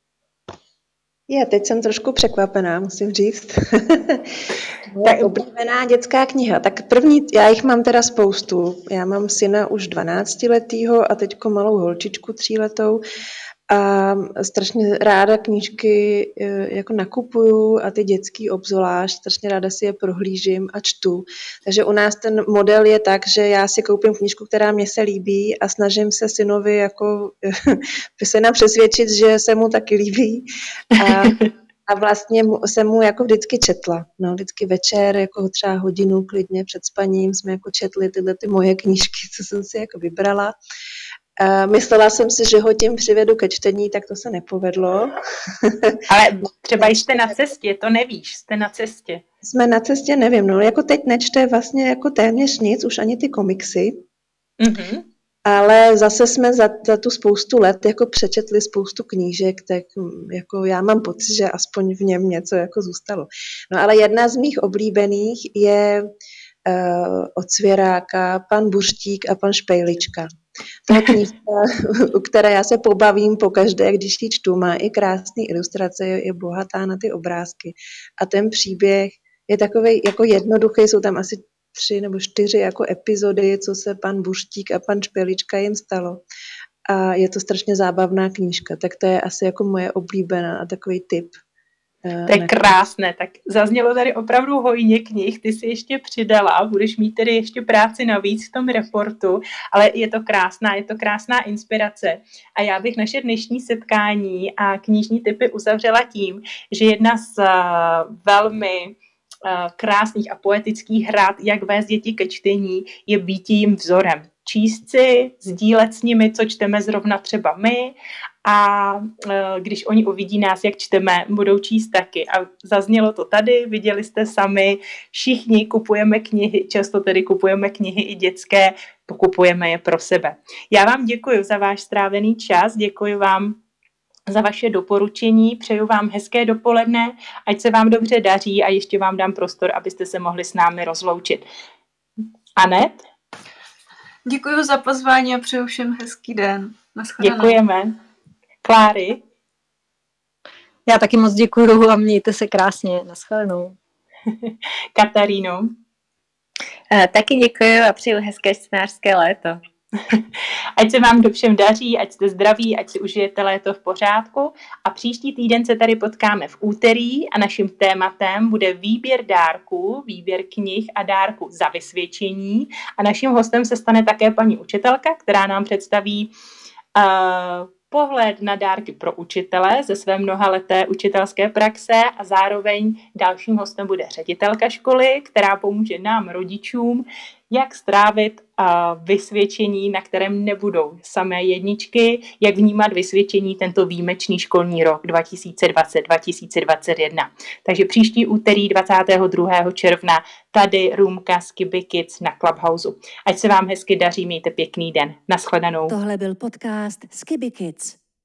Je, teď jsem trošku překvapená, musím říct. tak oblíbená dětská kniha. Tak první, já jich mám teda spoustu. Já mám syna už 12 letýho a teďko malou holčičku tříletou a strašně ráda knížky e, jako nakupuju a ty dětský obzvlášť, strašně ráda si je prohlížím a čtu. Takže u nás ten model je tak, že já si koupím knížku, která mě se líbí a snažím se synovi jako se nám přesvědčit, že se mu taky líbí. A, a vlastně jsem mu jako vždycky četla. No, vždycky večer, jako třeba hodinu klidně před spaním jsme jako četli tyhle ty moje knížky, co jsem si jako vybrala. Myslela jsem si, že ho tím přivedu ke čtení, tak to se nepovedlo. Ale třeba jste na cestě, to nevíš, jste na cestě. Jsme na cestě, nevím, no jako teď nečte vlastně jako téměř nic, už ani ty komiksy. Mm-hmm. Ale zase jsme za, za tu spoustu let jako přečetli spoustu knížek, tak jako já mám pocit, že aspoň v něm něco jako zůstalo. No ale jedna z mých oblíbených je uh, od Svěráka pan Buštík a pan Špejlička. To je knižka, u které já se pobavím po každé, když ji čtu. Má i krásné ilustrace, je, bohatá na ty obrázky. A ten příběh je takový jako jednoduchý, jsou tam asi tři nebo čtyři jako epizody, co se pan Buštík a pan Špelička jim stalo. A je to strašně zábavná knížka, tak to je asi jako moje oblíbená a takový tip. To je krásné, tak zaznělo tady opravdu hojně knih, ty si ještě přidala, budeš mít tedy ještě práci navíc v tom reportu, ale je to krásná, je to krásná inspirace. A já bych naše dnešní setkání a knižní typy uzavřela tím, že jedna z uh, velmi uh, krásných a poetických hrad, jak vést děti ke čtení, je být jim vzorem číst si, sdílet s nimi, co čteme zrovna třeba my a e, když oni uvidí nás, jak čteme, budou číst taky. A zaznělo to tady, viděli jste sami, všichni kupujeme knihy, často tedy kupujeme knihy i dětské, pokupujeme je pro sebe. Já vám děkuji za váš strávený čas, děkuji vám za vaše doporučení, přeju vám hezké dopoledne, ať se vám dobře daří a ještě vám dám prostor, abyste se mohli s námi rozloučit. Anet? Děkuji za pozvání a přeju všem hezký den. Děkujeme. Kláry? Já taky moc děkuju a mějte se krásně. Naschledanou. Kataríno? Eh, taky děkuji a přeju hezké čtenářské léto. ať se vám do všem daří, ať jste zdraví, ať si užijete léto v pořádku. A příští týden se tady potkáme v úterý a naším tématem bude výběr dárků, výběr knih a dárků za vysvědčení. A naším hostem se stane také paní učitelka, která nám představí uh, pohled na dárky pro učitele ze své mnohaleté učitelské praxe a zároveň dalším hostem bude ředitelka školy, která pomůže nám rodičům, jak strávit vysvědčení, na kterém nebudou samé jedničky, jak vnímat vysvědčení tento výjimečný školní rok 2020-2021. Takže příští úterý 22. června tady Růmka Skiby Kids na Clubhouse. Ať se vám hezky daří, mějte pěkný den. Naschledanou. Tohle byl podcast Skiby Kids.